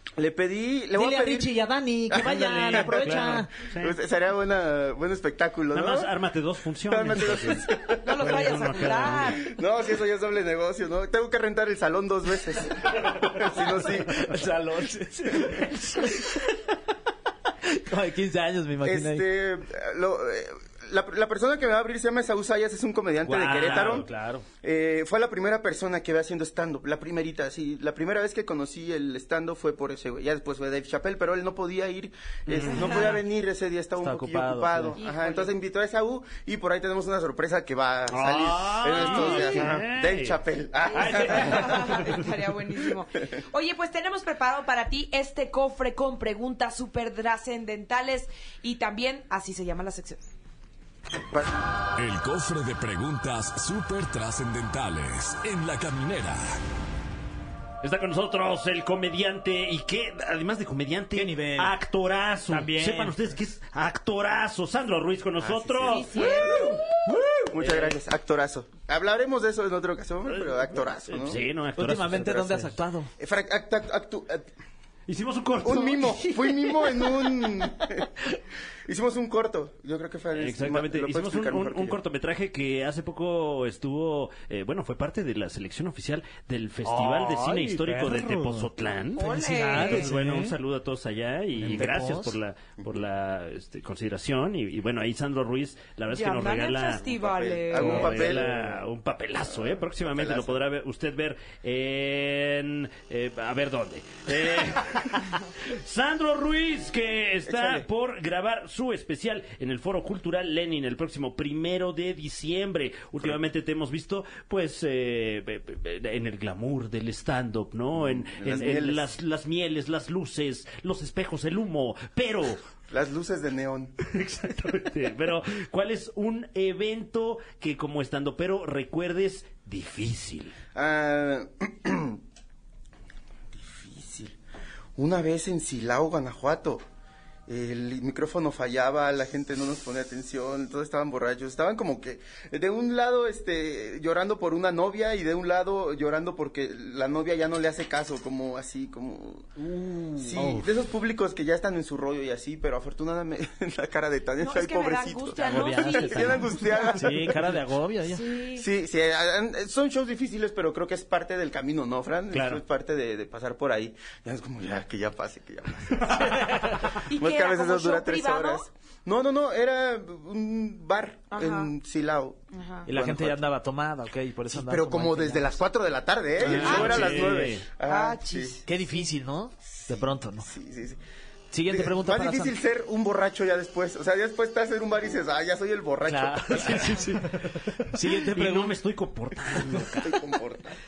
le pedí, le voy Dile a a pedir. Richie y a Dani que vayan, Ándale, aprovecha. claro. Sí. Pues, sería buena, buen espectáculo, Nada ¿no? más ármate dos funciones. Ármate dos funciones. No los Bueno, vayas a no, claro. curar. No, si eso ya es doble negocio, ¿no? Tengo que rentar el salón dos veces. si no, sí. El salón. Como de 15 años, me imagino. ahí. Este, lo- eh, la, la persona que me va a abrir se llama Saúl Sayas, es un comediante de Guau, Querétaro. claro. Eh, fue la primera persona que ve haciendo stand-up, la primerita, sí. La primera vez que conocí el stand-up fue por ese güey. Ya después fue Dave Chappelle, pero él no podía ir, es- no podía venir ese día, estaba Está un poquillo ocupado, ocupado. sí. Ajá, entonces invitó a Saúl y por ahí tenemos una sorpresa que va a salir en estos días. ¡Ay! Ajá. Dave Chappelle. Ah. Estaría buenísimo. Oye, pues tenemos preparado para ti este cofre con preguntas súper trascendentales y también así se llama la sección. El cofre de preguntas súper trascendentales en la caminera. Está con nosotros el comediante y que, además de comediante, Ah, ¿Qué nivel? actorazo. También. Sepan ustedes que es actorazo. Sandro Ruiz con Oh. nosotros. Muchas gracias, actorazo. Hablaremos de eso en otra ocasión, pero actorazo, ¿no? Eh, Sí, no, actorazo. Últimamente, ¿dónde has actorazo. actuado? Eh, Frank, act- act- actu- eh, Hicimos un corto. un mimo, fui mimo en un... Hicimos un corto, yo creo que fue... Exactamente, este lo puede hicimos un, explicar un- mejor que un yo. cortometraje que hace poco estuvo, eh, bueno, fue parte de la selección oficial del Festival de Cine ¡Ay, Histórico de perro! Tepozotlán. ¡Ole! Felicidades, ¿eh? bueno, un saludo a todos allá y En gracias Tepos. por la por la este, consideración y, y bueno, ahí Sandro Ruiz, la verdad es que nos Llaman en regala festivales. Algún nos papel. regala un papelazo, ¿eh? Próximamente lo Papelazo. podrá ver- usted ver en... eh, a ver dónde. Eh, Sandro Ruiz, que está Échale. por grabar su especial en el Foro Cultural Lenin el próximo primero de diciembre. Últimamente te hemos visto, pues, eh, be- be- be- en el glamour del stand-up, ¿no? En, Mm, En las en- en mieles. las, las mieles, las luces, los espejos, el humo. Pero, Las luces de neón. exactamente, pero, ¿cuál es un evento que como stand pero recuerdes difícil? Ah, difícil. Una vez en Silao, Guanajuato, el micrófono fallaba, la gente no nos ponía atención, todos estaban borrachos, estaban como que de un lado este llorando por una novia y de un lado llorando porque la novia ya no le hace caso, como así, como sí, de esos públicos que ya están en su rollo y así, pero afortunadamente la cara de Tania No, está es el que me da pobrecito. angustia, ¿no? Agobiaste, Sí. Bien angustiada. Sí, cara de agobio. ya. Sí, sí, eh, han- son shows difíciles, pero creo que es parte del camino, ¿no, Fran? Claro. Es parte de, de pasar por ahí. Ya es como, ya, que ya pase, que ya pase. ¿Y Más qué Pues que a era, veces como nos dura show tres privado? horas. No, no, no, era un bar Ajá. en Silao. Ajá. Y la gente ya Guanajuato. andaba tomada, ok, y por eso Sí, andaba pero como ahí, desde ya. las 4 de la tarde, ¿eh? El Ah, show era a las sí. 9. Ah, chis. Qué difícil, ¿no? De pronto, ¿no? Sí, sí, sí. Siguiente pregunta Más para difícil Sam. ser un borracho ya después. O sea, ya después estás en un bar y dices, ah, ya soy el borracho. Claro. Sí, sí, sí. Siguiente Y no pregunta. me estoy comportando. Estoy comportado.